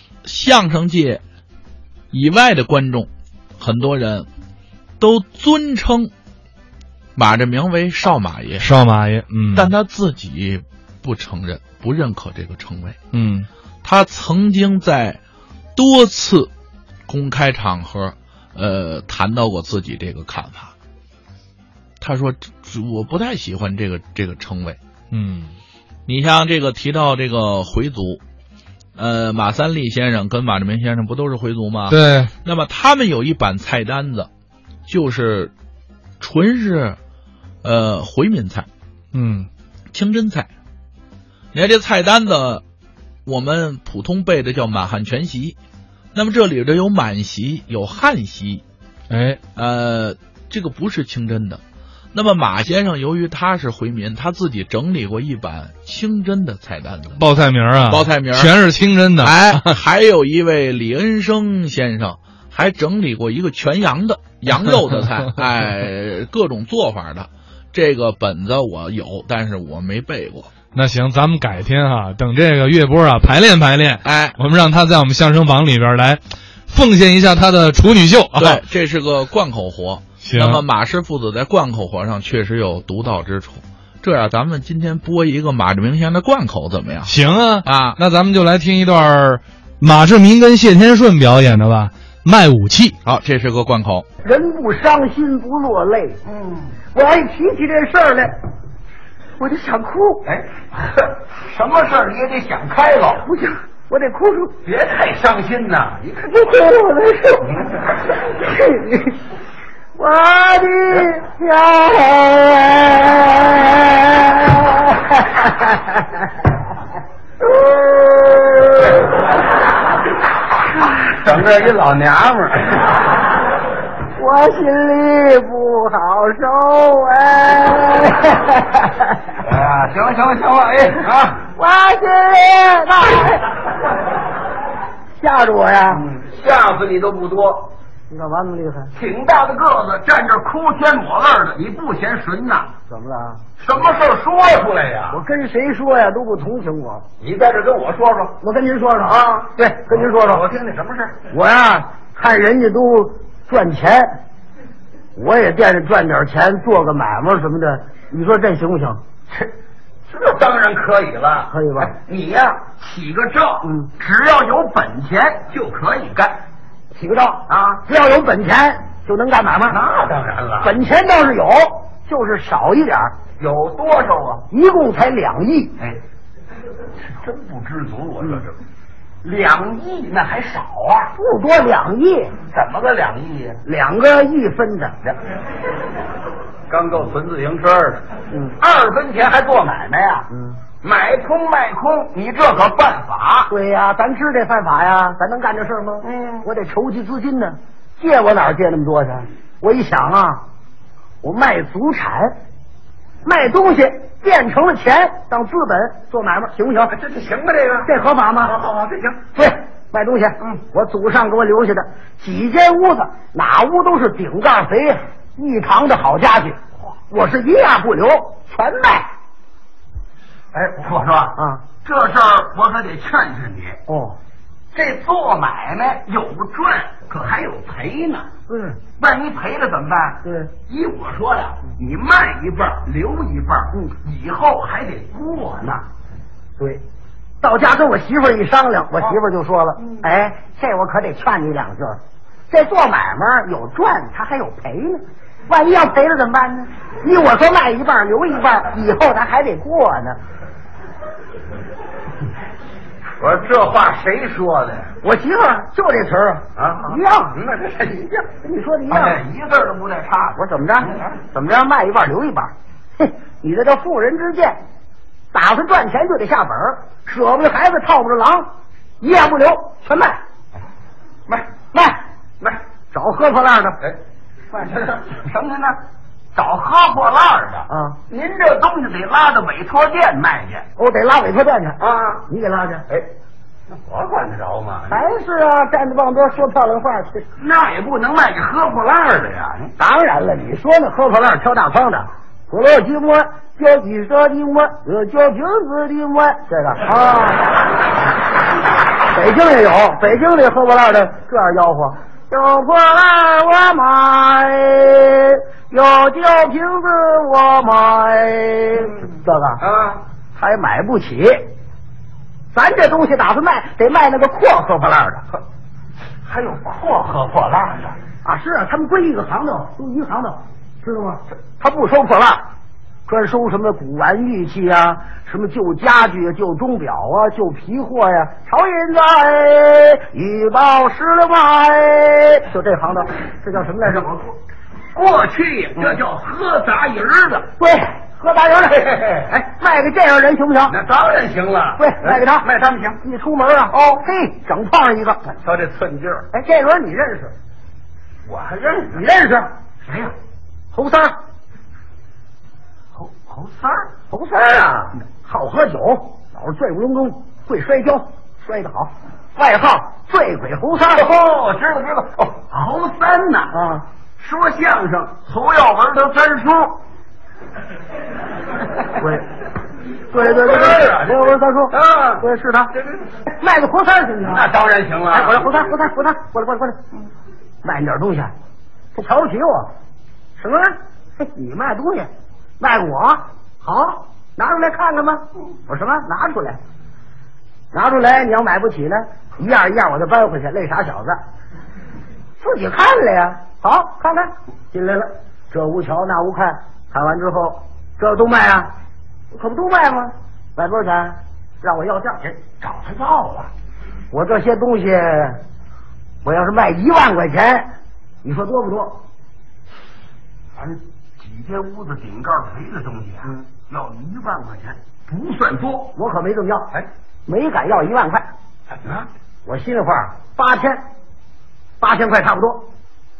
相声界以外的观众，很多人都尊称马志明为少马爷，少马爷，嗯，但他自己不承认、不认可这个称谓。嗯他曾经在多次公开场合，呃，谈到过自己这个看法。他说：“这我不太喜欢这个这个称谓。”嗯你像这个提到这个回族，呃，马三立先生跟马志明先生不都是回族吗？。对，那么他们有一版菜单子，就是纯是呃回民菜、嗯清真菜。你看这菜单子，我们普通背的叫满汉全席，那么这里头有满席，有汉席，哎，呃，这个不是清真的。那么马先生由于他是回民，他自己整理过一版清真的菜单子。报菜名儿啊，报菜名儿全是清真的，哎， 还有一位李恩生先生还整理过一个全羊的羊肉 的菜，哎，各种做法的。这个本子我有，但是我没背过。那行，咱们改天哈、等这个月波啊排练排练，哎，我们让他在我们相声榜里边来奉献一下他的处女秀啊。对，，这是个贯口活。行那么马氏父子在贯口活上确实有独到之处。这样，咱们今天播一个马志明先生的贯口怎么样？行啊，啊，那咱们就来听一段儿马志明跟谢天顺表演的吧，卖武器。好，这是个贯口。人不伤心不落泪。嗯，我要一提起这事儿来，我就想哭。哎，什么事儿你也得想开了，不行，我得哭出，别太伤心呐！ 你看不哭我难受。我的哎家。整个一老娘们 儿，我心里不好受啊哎。哎呀，啊行了行了行了，哎啊，我心里大，吓着我呀！嗯吓死你都不多，你干嘛那么厉害？挺大的个子，站这儿哭天抹泪的，你不嫌神呐？怎么了？啊什么事儿说出来呀我？跟谁说呀都不同情我。你在这儿跟我说说我跟您说说，啊？对，跟您说我说，听听什么事儿？我呀看人家都赚钱，我也惦着赚点钱，做个买卖什么的，你说这行不啊行？ 这当然可以了，可以吧哎你呀、起个照，嗯只要有本钱就可以干。起个照啊只要有本钱就能干买卖。那当然了本钱倒是有，就是少一点儿，有多少啊？一共才两亿。哎，真不知足，我这是。两亿那还少啊？嗯不多两亿，怎么个两亿啊呀？两个亿分的。刚够存自行车的，嗯二分钱还做买卖呀、嗯，买空卖空，你这可犯法。对呀、咱知这犯法呀，咱能干这事儿吗？嗯我得筹集资金呢，借我哪儿借那么多去？我一想啊，我卖祖产，卖东西变成了钱当资本做买卖，行不行？这这行吧？这个这合法吗？好好好，这行。对，卖东西。嗯我祖上给我留下的几间屋子，哪屋都是顶盖肥一堂的好家具，我是一样不留，全卖。哎，我说啊，这事儿我可得劝劝你。哦，这做买卖有赚，可还有赔呢。嗯，万一赔了怎么办？对，依我说呀，你卖一半儿留一半儿，嗯以后还得过呢。对。到家跟我媳妇儿一商量，我啊媳妇儿就说了：“嗯哎，这我可得劝你两句儿，这做买卖有赚，他还有赔呢。万一要赔了怎么办呢？依我说卖一半儿留一半儿，以后咱还得过呢。我说这话谁说的呀？我媳妇儿就这词儿啊，一样。那这是一样，跟你说的一样。哎一字儿都不带差的。我说怎么着？怎么着卖一半留一半？哼，你这叫妇人之见。打算赚钱就得下本儿，舍不得孩子套不着狼，一样不留，全卖，卖卖，卖，找喝破烂的。哎，卖什么什么呢？找哈破烂儿的啊！您这东西得拉到委托店卖去我得拉委托站去，啊！你给拉去。哎，那我管得着吗？还是啊，站在傍边说漂亮话去。哎那也不能卖给喝破烂儿的呀！哎当然了，你说那喝破烂挑大筐的，胡萝卜鸡摸，浇几勺的摸，呃，浇瓶子的摸，这个啊，北京也有，北京这喝破烂的这样吆喝。有破烂我买，有胶瓶子我买，这个啊，还买不起。咱这东西打算卖，得卖那个阔喝破烂的。还有阔喝破烂儿的。啊，是啊，他们归一个行当，都一个行当，知道吗？他不收破烂，专收什么古玩玉器啊，什么旧家具啊、旧钟表啊、旧皮货呀、朝银子哎，一包十六卖，就这行当，这叫什么来着？过去呀这叫喝杂鱼儿的，对，喝大油的，嘿嘿嘿哎，卖给这样人行不行？那当然行了。哎对，哎卖给他，卖他们行。一出门啊，哦，嘿，整胖上一个。瞧这寸劲儿，哎，这轮你认识？我还认识你认识？谁哎呀？侯三儿，侯侯三儿，侯三儿啊，好喝酒，老是醉不隆咚，会摔跤，摔得好，外号醉鬼侯三儿。哦，知道知道。哦，侯三呐，啊，说相声，侯耀文他三叔。对，对对对哦是啊对，我我三叔，啊对，是他这这，卖个侯三儿行不行？那当然行了。哎，过来，侯三，侯三，侯三，过来，过来，过来，卖你点东西，他瞧不起我，什么？嘿你卖东西，卖给我，好，拿出来看看吧。我什么？拿出来，拿出来，你要买不起呢，一样一样我再搬回去，累傻小子，自己看了呀。好，看看，进来了，这屋瞧，那屋看，看完之后，这都卖啊，可不都卖吗？卖多少钱？让我要价钱。找他要啊。我这些东西，我要是卖一万块钱，你说多不多？反正几间屋子顶盖肥的东西啊，要一万块钱不算多。嗯我可没这么要，哎，没敢要一万块。怎么了？我心里话，八千，八千块差不多，